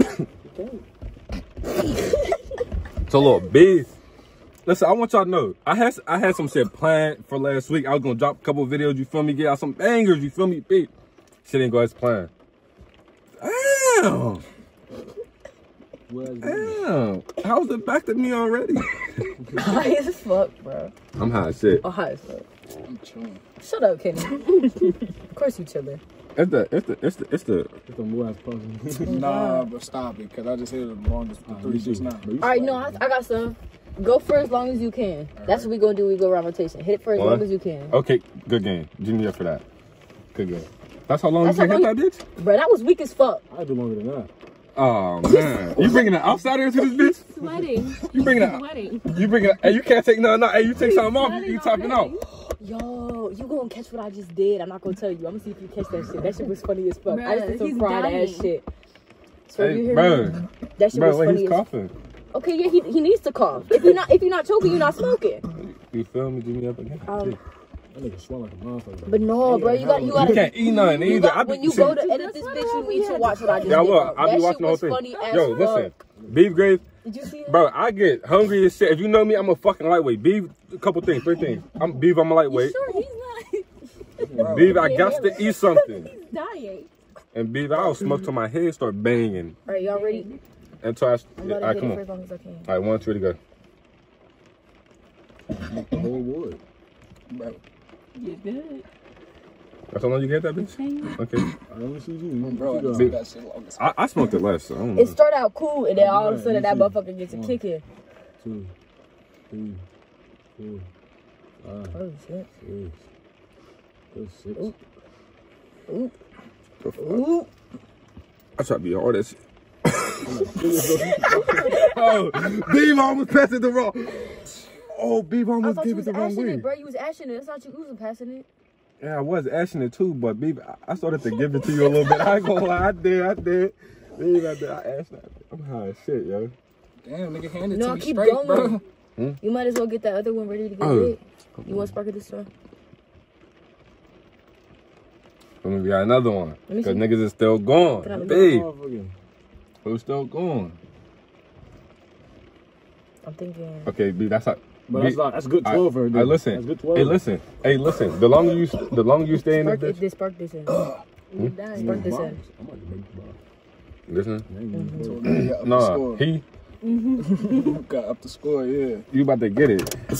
So look, B. Listen, I want y'all to know. I had I had some shit planned for last week. I was gonna drop a couple of videos. You feel me? Get out some bangers. You feel me? B. Shit didn't go as planned. Damn. Where's Damn. How's it back to me already? High as fuck, bro. I'm high as shit. Oh, high as fuck. I'm chilling. Shut up, Kenny. of course you chilling. It's the it's the it's the it's the It's the more ass puzzle. Nah, but stop it, cause I just hit the longest the three just now. All right, no, I, I got some. Go for as long as you can. That's what we gonna do. We go around rotation. Hit it for as One. long as you can. Okay, good game. Jimmy up for that. Good game. That's how long That's you can hit that bitch? Bro, that was weak as fuck. I do longer than that. Oh man. You bringing an outsider to this bitch? Sweating. You bringing it Sweating. you bringing it hey you can't take no, no. Hey you take something off, you, you topping out. Yo, you gonna catch what I just did. I'm not gonna tell you. I'm gonna see if you catch that shit. That shit was funny as fuck. I just did some he's fried ass shit. So you hear bro, me? That shit bro, was wait, funny he's as coughing. Okay, yeah, he, he needs to cough. If you're not if you're not choking, you're not smoking. You feel me? Jimmy up again. Um, That nigga swell like a motherfucker. but no, bro, you got you you gotta can't eat nothing either. got- I be, when you see- go to edit this bitch, you need to watch what I just Yeah, I will. I'll be watching the whole thing. Yo, fuck. listen. Beav grave, Did you see that? bro. I get hungry as shit. If you know me, I'm a fucking lightweight. Beav, a couple things, three things. I'm beef. I'm a lightweight. Sure, he's not. Beav, I got to eat something. He's dying. And Beav, I'll smoke till my head start banging. All right, y'all ready? Until I, I'm all about to right, come it on. for as long as I can. All right, one, two, ready, go. The whole wood. Bro, You good? That's how long you get that bitch? Okay. I don't see you. bro, I just got- got shit long I, I smoked it less. So I don't know. It start out cool, and then all of a sudden that motherfucker gets a kick in. Two, three, four, five, Oh shit. six. That's six. Oop. Oop. The? Ooh. I try to be hard as shit. oh, Beav almost passed it the wrong. Oh, Beav I almost thought you gave it was the wrong ashing way. it, bro. You was ashing it. That's not you. You was passing it. Yeah, I was ashing it too, but Beav, I- I started to give it to you a little bit. I ain't gonna lie, I did, I did. Beav, I did, I ashed that. I'm high as shit, yo. Damn, nigga, hand it No, to me keep straight, going. bro. Hmm? You might as well get that other one ready to get Oh. lit. You want to spark of this stuff? Let me got another one. Cause niggas is still going. Can I- who's still going? I'm thinking. Okay, Beav, that's how. But that's like that's good twelve for her. I listen. That's good twelve. Hey, listen. Hey, listen. The longer you, the longer you stay in Spark this it, bitch. this spark this in. You hmm? dying. Spark this in. I'm about to make the ball. Listen. I ain't even So, twelve. nigga, up the Nah, score. he, got up the score, yeah. you about to get it.